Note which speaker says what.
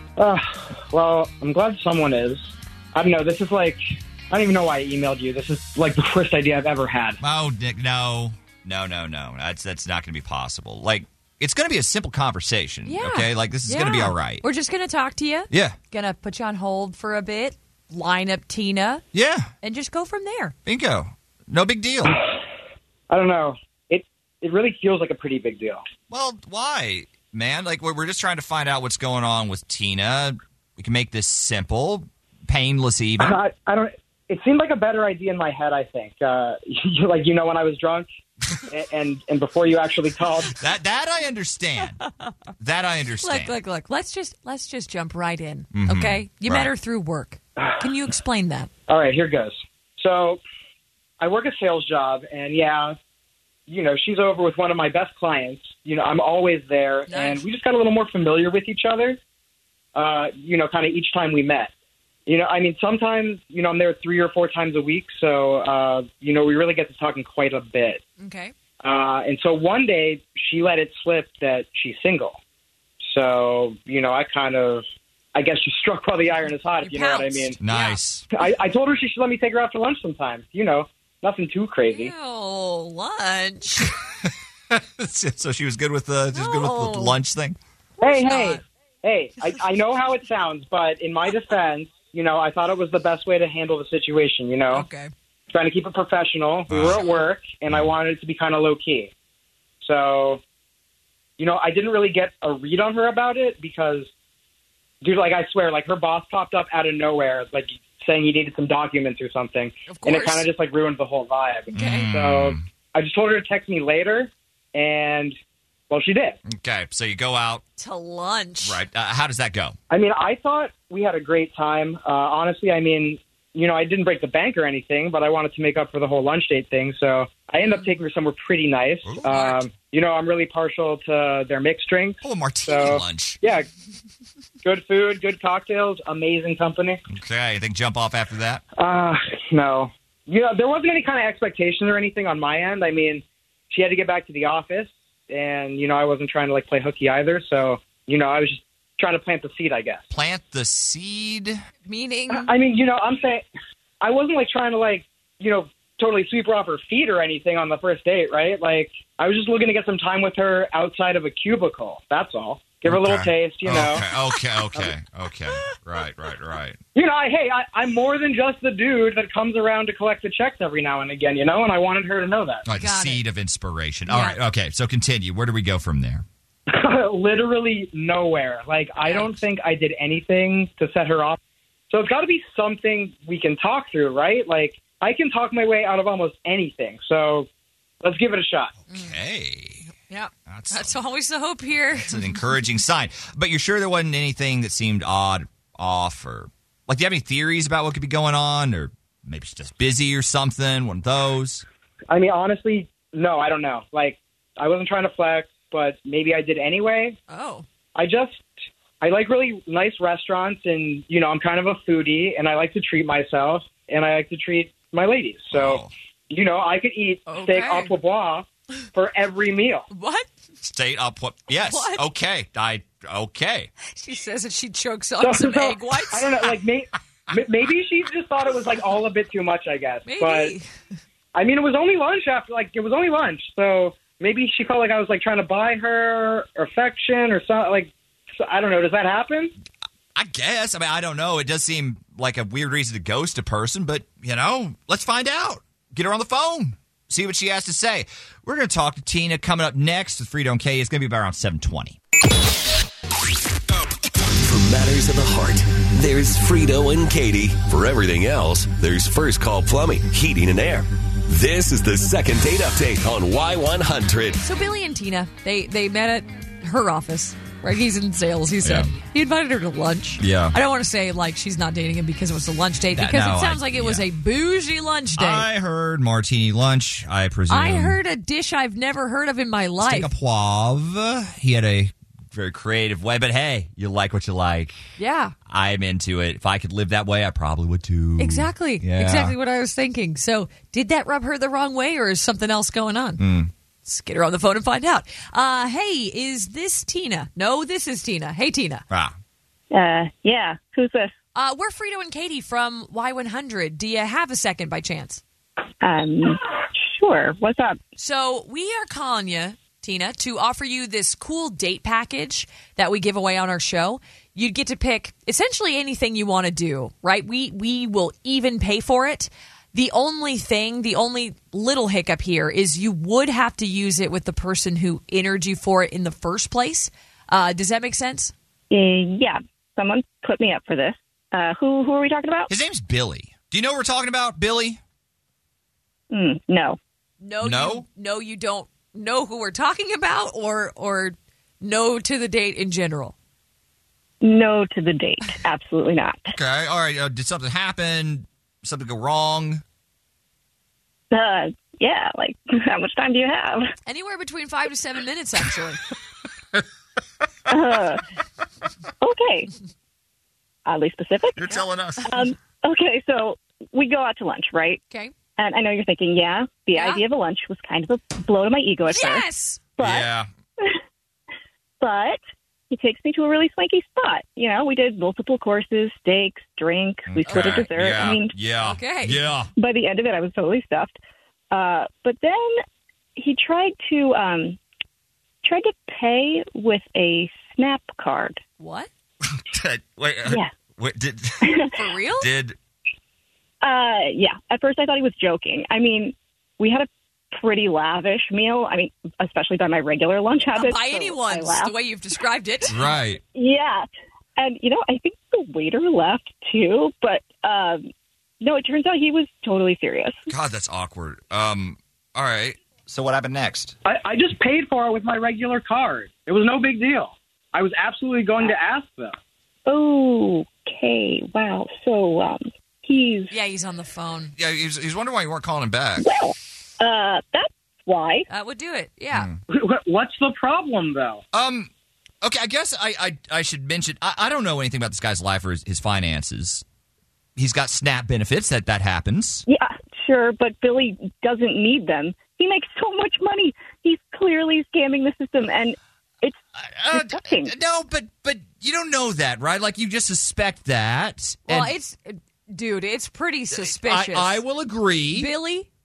Speaker 1: Uh, well, I'm glad someone is. I don't know. This is like I don't even know why I emailed you. This is like the worst idea I've ever had.
Speaker 2: Oh, Nick, no. No, no, no. That's that's not going to be possible. Like it's going to be a simple conversation,
Speaker 3: Yeah.
Speaker 2: okay? Like this is going to be
Speaker 3: Yeah.
Speaker 2: all right.
Speaker 3: We're just going to talk to you.
Speaker 2: yeah.
Speaker 3: Going to put you on hold for a bit, line up Tina,
Speaker 2: Yeah.
Speaker 3: and just go from there.
Speaker 2: Bingo. No big deal.
Speaker 1: I don't know. It it really feels like a pretty big deal.
Speaker 2: well, why, man? Like we're, we're just trying to find out what's going on with Tina. We can make this simple, painless even.
Speaker 3: Uh-huh.
Speaker 1: I, I don't. It seemed like a better idea in my head. I think. Uh, you, like you know when I was drunk, and, and and before you actually called.
Speaker 2: that that I understand. that I understand.
Speaker 3: Look, look, look. Let's just let's just jump right in. Okay? You
Speaker 2: Mm-hmm. Right.
Speaker 3: met her through work. Can you explain that?
Speaker 1: All right, here goes. So, I work a sales job, and yeah, you know she's over with one of my best clients. You know, I'm always there, and we just got a little more familiar with each other. Uh, you know, kind of each time we met. You know, I mean, sometimes you know I'm there three or four times a week, so uh, you know we really get to talking quite a bit.
Speaker 3: Okay.
Speaker 1: Uh, and so one day she let it slip that she's single. So you know, I kind of, I guess she struck while the iron is hot. If
Speaker 3: You
Speaker 1: you know what I
Speaker 3: pounced.
Speaker 1: mean.
Speaker 2: Nice.
Speaker 1: I, I told her she should let me take her out for lunch sometime. You know, nothing too crazy.
Speaker 3: Ew, lunch.
Speaker 2: so she was good with the she was good with the
Speaker 3: No.
Speaker 2: lunch thing.
Speaker 1: Hey, hey,
Speaker 3: not.
Speaker 1: hey! I, I know how it sounds, but in my defense, you know, I thought it was the best way to handle the situation. You know,
Speaker 3: Okay.
Speaker 1: trying to keep it professional. We were at work, and I wanted it to be kind of low key. So, you know, I didn't really get a read on her about it because, dude, like I swear, like her boss popped up out of nowhere, like saying he needed some documents or something,
Speaker 3: Of
Speaker 1: and it
Speaker 3: course.
Speaker 1: kind of just like ruined the whole vibe.
Speaker 2: Mm.
Speaker 3: Okay.
Speaker 1: So I just told her to text me later, and well, she did.
Speaker 2: Okay, so you go out,
Speaker 3: To lunch.
Speaker 2: right? Uh, how does that go?
Speaker 1: I mean, I thought we had a great time. Uh, honestly, I mean, you know, I didn't break the bank or anything, but I wanted to make up for the whole lunch date thing. So I ended up taking her somewhere pretty nice. Um, you know, I'm really partial to their mixed drinks.
Speaker 2: Oh, a martini
Speaker 1: So-
Speaker 2: lunch.
Speaker 1: Yeah, good food, good cocktails, amazing company.
Speaker 2: Okay, you think jump off after that?
Speaker 1: Uh, no. You know, there wasn't any kind of expectation or anything on my end. I mean, she had to get back to the office, and, you know, I wasn't trying to, like, play hooky either. So, you know, I was just trying to plant the seed, I guess.
Speaker 2: Plant the seed.
Speaker 3: Meaning
Speaker 1: I mean, you know, I'm saying I wasn't, like, trying to, like, you know, totally sweep her off her feet or anything on the first date, right? Like, I was just looking to get some time with her outside of a cubicle. That's all. Give her a little
Speaker 2: Okay.
Speaker 1: taste, you know.
Speaker 2: Okay, okay, okay, okay. Right, right, right.
Speaker 1: You know, I, hey, I, I'm more than just the dude that comes around to collect the checks every now and again, you know, and I wanted her to know that.
Speaker 2: All right, the
Speaker 3: Got it.
Speaker 2: seed of inspiration. All
Speaker 3: Yeah.
Speaker 2: right, okay. So continue. Where do we go from there?
Speaker 1: literally nowhere. Like I don't think I did anything to set her off. So it's got to be something we can talk through, right? Like I can talk my way out of almost anything. So let's give it a shot.
Speaker 3: Mm.
Speaker 2: Okay.
Speaker 3: Yep.
Speaker 2: That's,
Speaker 3: That's always the hope here.
Speaker 2: that's an encouraging sign. But you're sure there wasn't anything that seemed odd, off, or like, do you have any theories about what could be going on? Or maybe she's just busy or something? One of those?
Speaker 1: I mean, honestly, no, I don't know. Like I wasn't trying to flex, but maybe I did anyway.
Speaker 3: Oh.
Speaker 1: I just I like really nice restaurants, and you know I'm kind of a foodie, and I like to treat myself, and I like to treat my ladies. So
Speaker 2: Oh.
Speaker 1: you know I could eat steak
Speaker 3: Okay.
Speaker 1: au pois for every meal.
Speaker 3: What?
Speaker 2: State up what? Yes.
Speaker 3: What?
Speaker 2: Okay. I, okay.
Speaker 3: She says that she chokes on some
Speaker 1: So,
Speaker 3: egg whites.
Speaker 1: I don't know. Like may, m- maybe she just thought it was like all a bit too much. I guess. But
Speaker 3: Maybe.
Speaker 1: I mean, it was only lunch after. Like it was only lunch. So maybe she felt like I was like trying to buy her affection or something. Like so, I don't know. Does that happen?
Speaker 2: I guess. I mean, I don't know. It does seem like a weird reason to ghost a person, but you know, let's find out. Get her on the phone. See what she has to say. We're going to talk to Tina coming up next with Frito and Kay. It's going to be about around 720.
Speaker 4: For For matters of the heart, there's Frito and Katie. For everything else, there's First Call Plumbing, Heating and Air. This is the second date update on Y100.
Speaker 3: So Billy and Tina, they they met at her office. Right, he's in sales. He said
Speaker 2: Yeah.
Speaker 3: he invited her to lunch.
Speaker 2: Yeah.
Speaker 3: I don't want to say like she's not dating him because it was a lunch date
Speaker 2: That-
Speaker 3: because
Speaker 2: no,
Speaker 3: it sounds
Speaker 2: I-
Speaker 3: like it was
Speaker 2: yeah.
Speaker 3: a bougie lunch date. I,
Speaker 2: I heard martini lunch. I presume.
Speaker 3: heard a dish I've never heard of in my
Speaker 2: steak
Speaker 3: life.
Speaker 2: a poivre. He had a very creative way, but hey, you like what you like.
Speaker 3: yeah,
Speaker 2: I'm into it. If I could live that way, I probably would too.
Speaker 3: exactly,
Speaker 2: Yeah.
Speaker 3: exactly what I was thinking. So did that rub her the wrong way, or is something else going on?
Speaker 2: Hmm.
Speaker 3: Let's get her on the phone and find out. Uh, hey, is this Tina? No, this is Tina. Hey, Tina.
Speaker 2: Ah,
Speaker 5: Uh, yeah. Who's this?
Speaker 3: Uh, we're Frito and Katie from Y100. Do you have a second by chance?
Speaker 5: Um, sure. What's up?
Speaker 3: So we are calling you, Tina, to offer you this cool date package that we give away on our show. You'd get to pick essentially anything you want to do, right? We we will even pay for it. The only thing, the only little hiccup here is you would have to use it with the person who entered you for it in the first place. Uh, does that make sense?
Speaker 5: Uh, yeah. Someone put me up for this. Uh, who who are we talking about?
Speaker 2: his name's Billy. Do you know what we're talking about, Billy?
Speaker 5: Mm, no.
Speaker 3: No, You,
Speaker 2: No?
Speaker 3: no, you don't know who we're talking about, or or no to the date in general.
Speaker 5: No to the date. Absolutely not.
Speaker 2: Okay, all right. Uh, did something happen? Something go wrong?
Speaker 5: Uh, yeah. Like, how much time do you have?
Speaker 3: Anywhere between five to seven minutes, actually.
Speaker 5: Uh, okay. Oddly specific.
Speaker 2: You're telling us.
Speaker 5: Um, okay. So we go out to lunch, right?
Speaker 3: Okay.
Speaker 5: And I know you're thinking, yeah, the
Speaker 3: Yeah.
Speaker 5: idea of a lunch was kind of a blow to my ego at first.
Speaker 3: Yes.
Speaker 5: But
Speaker 2: yeah.
Speaker 5: but he takes me to a really swanky spot. You know, we did multiple courses, steaks, drinks, we split a
Speaker 2: Okay,
Speaker 5: dessert.
Speaker 2: Yeah.
Speaker 5: I mean,
Speaker 2: yeah.
Speaker 3: Okay.
Speaker 2: Yeah.
Speaker 5: by the end of it, I was totally stuffed. Uh, but then he tried to um, tried to pay with a snap card.
Speaker 3: What?
Speaker 2: Wait. uh,
Speaker 5: Yeah.
Speaker 2: wait, did
Speaker 3: For real?
Speaker 2: did
Speaker 5: Uh, yeah. At first, I thought he was joking. I mean, we had a pretty lavish meal. I mean, especially by my regular lunch
Speaker 3: Uh,
Speaker 5: habits.
Speaker 3: by
Speaker 5: so I
Speaker 3: anyone's,
Speaker 5: laughed.
Speaker 3: the way you've described it.
Speaker 2: right?
Speaker 5: Yeah. And, you know, I think the waiter left too, but um, no, it turns out he was totally serious.
Speaker 2: God, that's awkward. Um. All right. So what happened next?
Speaker 1: I, I just paid for it with my regular card. It was no big deal. I was absolutely going to ask them.
Speaker 5: Okay. Wow. So um, he's,
Speaker 3: Yeah, he's on the phone.
Speaker 2: Yeah, he was, he was wondering why you weren't calling him back.
Speaker 5: uh, that's why.
Speaker 3: That would Uh, do it. Yeah.
Speaker 2: Hmm.
Speaker 1: Wh- What's the problem, though? Uh,
Speaker 2: Um. Okay, I guess I I, I should mention I, I don't know anything about this guy's life or his, his finances. He's got SNAP benefits that that happens.
Speaker 5: Yeah, sure, but Billy doesn't need them. He makes so much money. He's clearly scamming the system, and it's
Speaker 2: Uh,
Speaker 5: Disgusting.
Speaker 2: no, but but you don't know that, right? Like you just suspect that.
Speaker 3: Well,
Speaker 2: and
Speaker 3: it's uh, dude, it's pretty
Speaker 2: I,
Speaker 3: suspicious.
Speaker 2: I will agree.
Speaker 3: Billy,